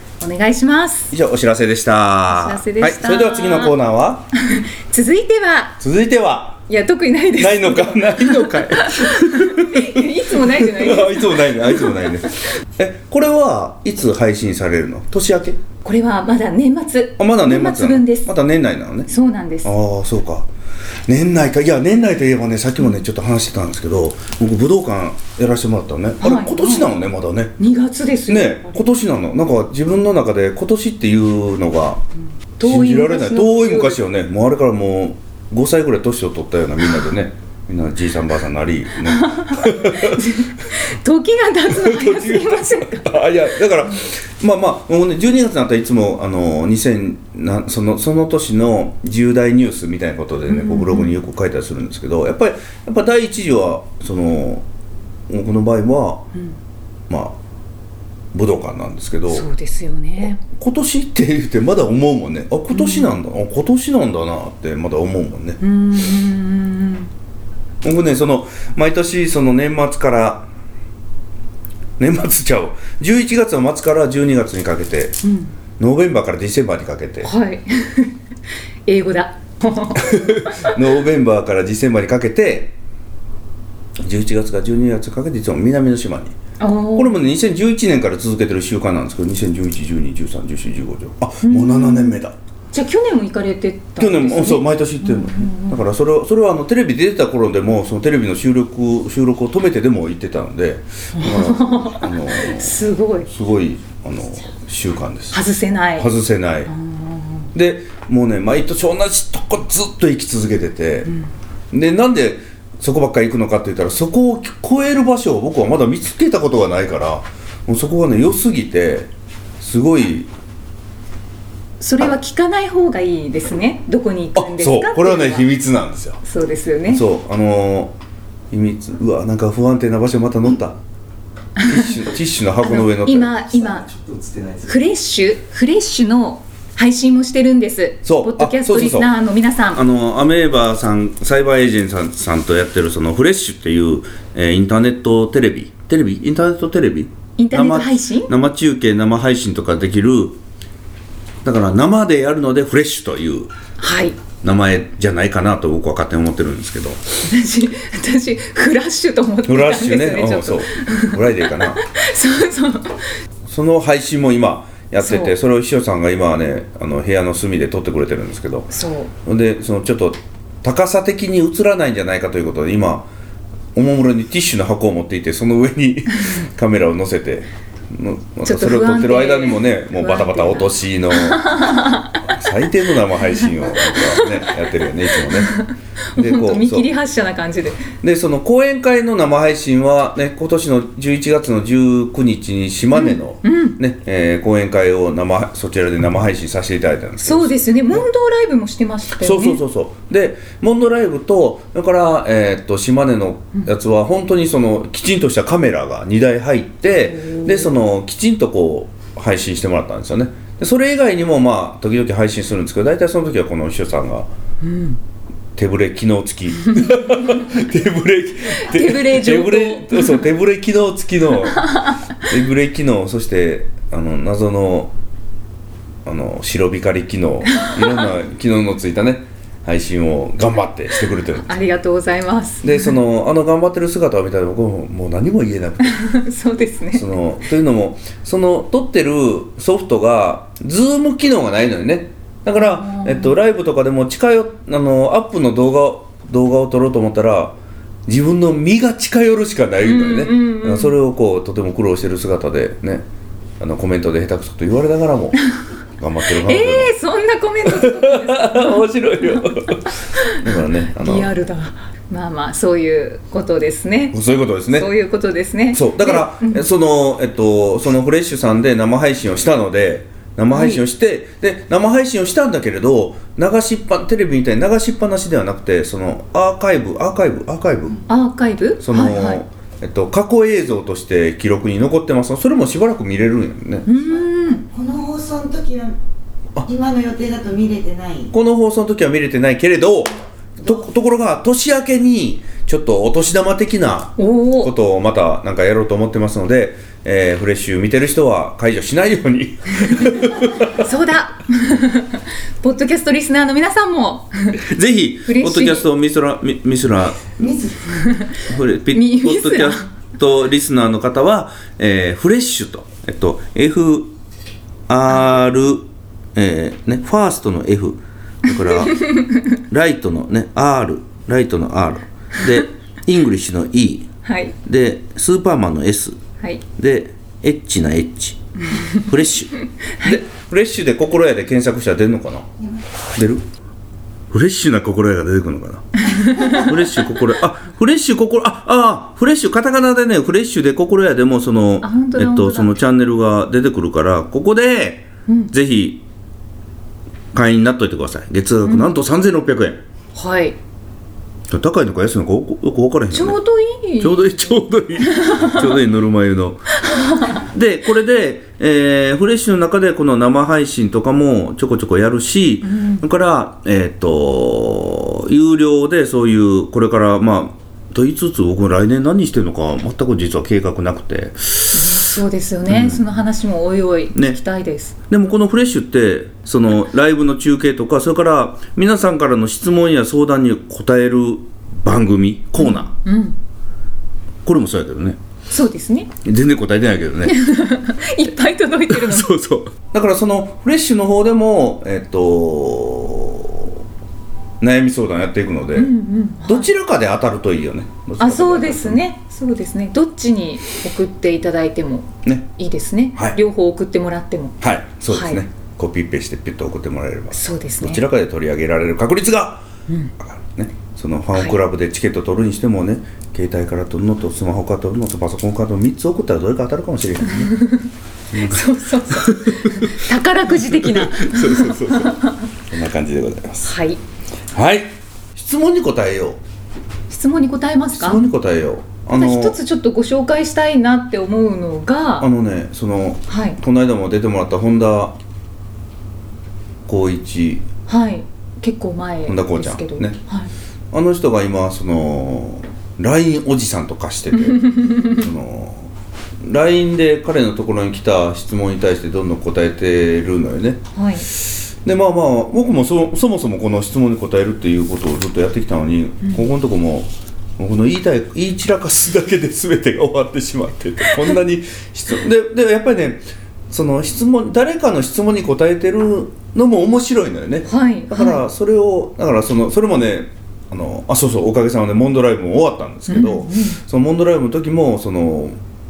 お願いします以上お知らせでしたお知らせでしたはい、それでは次のコーナーは続いては続いてはいや特にないですないの かないのかいいつもないじゃないですか あいつもないねあいつもないねえこれはいつ配信されるの年明けこれはまだ年末あまだ年末なの分ですまだ年内なのねそうなんですああそうか年内かいや年内といえばねさっきもねちょっと話してたんですけど僕武道館やらせてもらったのね、あはれい今年なのねまだね2月ですよね今年なのなんか自分の中で今年っていうのが信遠い昔のじられない遠い昔よねもうあれからもう5歳ぐらい年を取ったようなみんなでねみんなじいさんばあさんなり、ね、 時が経つの早すぎません かあいやだからまあまあもうね12月になったらいつもあの2000なそのその年の重大ニュースみたいなことでね、こうブログによく書いたりするんですけどやっぱりやっぱ第一次はその僕の場合は、まあ武道館なんですけどそうですよね今年って言ってまだ思うもんねあ今年なんだ、あ今年なんだなってまだ思うもんね。うーん僕ねその毎年その年末から年末ちゃう11月の末から12月にかけて、ノーベンバーからディセンバーにかけてはい 英語 だノーベンバーからディセンバーにかけて11月から12月にかけていつも南の島にあーこれもね2011年から続けてる習慣なんですけど201112131415あもう7年目だじゃあ去年も行かれてたん去です、ね、年もうんそう毎年行ってるの、だからそれはそれはあのテレビ出てた頃でもそのテレビの収録収録を止めてでも行ってたのでだからあのすごいすごいあの習慣です外せない外せないでもうね毎年同じとこずっと行き続けてて、でなんでそこばっかり行くのかって言ったらそこを超える場所を僕はまだ見つけたことがないからもうそこがね良すぎてすごいそれは聞かない方がいいですねどこにあ行くんですかそうこれはっていねうの秘密なんですよそうですよねそうあのー秘密うわなんか不安定な場所また乗ったティッシュティッシュの箱の上乗った今今ちょっと映ってないですフレッシュフレッシュの配信もしてるんですそうポッドキャストリスナーの皆さんあのアメーバーさんサイバーエージェントさんさんとやってるそのフレッシュっていう、えーインターネットテレビテレビインターネットテレビインターネット配信生生中継生配信とかできるだから生でやるのでフレッシュというはい名前じゃないかなと僕は勝手に思ってるんですけど私私フラッシュと思ってたんフラッですシよュねねうちょんっそとうフライデーかなそうそうその配信も今やっててそうそれを秘書さんが今はねあの部屋の隅で撮ってくれてるんですけどそうほんでそのちょっと高さ的に映らないんじゃないかということで今おもむろにティッシュの箱を持っていてその上に カメラを乗せてのまちょたっとそれを不撮安っ定てる間にもねもう不安定バタバタ落としの最低の生配信を僕はねやってるよねいつもね。本こ当見うそ切りう発車な感じででその講演会の生配信はね今年の11月の19日に島根の、ねえー講演会を生そちらで生配信させていただいたんですけどそうですね問答ライブもしてましたよねそうそうそうそうでモンドライブとだから、えーっと島根のやつは本当にそのきちんとしたカメラが2台入ってでそのきちんとこう配信してもらったんですよねでそれ以外にもまあ時々配信するんですけど大体その時はこの秘書さんが、手ぶれ機能 付き手ぶれ手ぶれ手上ぶ等れそう手ぶれ機能付 きの手ぶれ機能そしてあの謎のあの白光り 機能いろんな機能のついたね配信を頑張ってしてくれてるありがとうございますでそのあの頑張ってる姿を見たら僕ももう何も言え なくてそうですねそのというのもその撮ってるソフトがズーム機能がないのよねだから、えっと、ライブとかでも近よあのアップの動画を動画を撮ろうと思ったら自分の身が近寄るしかないのよね、うんうんうんだからそれをこうとても苦労してる姿でねあのコメントで下手くそと言われな がらも頑張ってるなというのはえー、そんなコメント届くんですか 面白いよだからねあのリアルだまあまあそういうことですねそういうことですねそういうことですねそうだから、えそのえっとそのフレッシュさんで生配信をしたので生配信をして、で生配信をしたんだけれど流しっぱテレビみたいに流しっぱなしではなくてそのアーカイブアーカイブアーカイブアーカイブその、はいはい、うえっと過去映像として記録に残ってますそれもしばらく見れるんよね、ーんこの放送の時の今の予定だと見れてないこの放送の時は見れてないけれどとところが年明けにちょっとお年玉的なおこおとをまたなんかやろうと思ってますので、えーフレッシュ見てる人は解除しないように。そうだ ポッドキャストリスナーの皆さんもぜひ、ポ嬉しいッドキャストミスラ、ミミスラ、ミスフレピミポミッスラドキャストリスナーの方は、えーフレッシュと、えっと、F、R、えーね、ファーストの F、だから、ライトのね、R、ライトの R、で、イングリッシュの E、はいで、スーパーマンの S、はいで、エッチなエッチ、フレッシュ。で、フレッシュで心屋で検索したら出るのかな出るフレッシュな心屋が出てくるの かなフレッシュ心屋、あ、フレッシュ心、あ、あ、フレッシュ、カタカナでね、フレッシュで心屋でも、そのあ本、当えだっ本当と、だそのチャンネルが出てくるから、ここで、ぜひ、会員になっといてください。月額なんと3600円。はい高いのか安いのかよくよく分からへんよね。ちょうどいいちょうどいい、ちょうど いい、ちょうどいいぬるま湯の。で、これで、えーフレッシュの中でこの生配信とかもちょこちょこやるし、だから、えっ、と、有料でそういう、これから、まあ、と言いつつ、僕、来年何してるのか、全く実は計画なくて、そうですよね、その話もおいおいね聞きたいです、でもこのフレッシュって、その、ライブの中継とか、それから、皆さんからの質問や相談に答える番組、コーナー、うんこれもそうやけどね、そうですね 全然答えてないけどね。いっぱい届いてる のそうそうだからそのフレッシュの方でもえっと悩み相談やっていくので、うんうんどちらかで当たるといいよねどちあらか当たるとそうですねそうですねどっちに送っていただいてもねいいですね、はい両方送ってもらってもはいそうですね、はいコピーペしてピュッと送ってもらえればそうですどねちらかで取り上げられる確率が上がるねそのファンクラブでチケット取るにしてもね、携帯から取るのとスマホから取るのとパソコンから取るの3つ送ったらどれか当たるかもしれないねそうそうそう宝くじ的なそうそう そうそうこんな感じでございますはいはい質問に答えよう質問に答えます質か問に答えようたあだ一つちょっとご紹介したいなって思うのあがのねそのはいこの間も出てもらった本田光一はい結構前本田こうでちゃんすけど、ねはい、あの 人が今その LINE おじさんとかしててその LINE で彼のところに来た質問に対してどんどん答えてるのよねはいでまあまあ僕もそそもそもこの質問に答えるっていうことをずっとやってきたのに、ここのとこも僕の言いたい言い散らかすだけで全てが終わってしまっててこんなに質問ででやっぱりねその質問誰かの質問に答えてるのも面白いのよね、はいだからそれをだからそのそれもねあのあそうそうおかげさまでモンドライブも終わったんですけど、そのモンドライブの時もその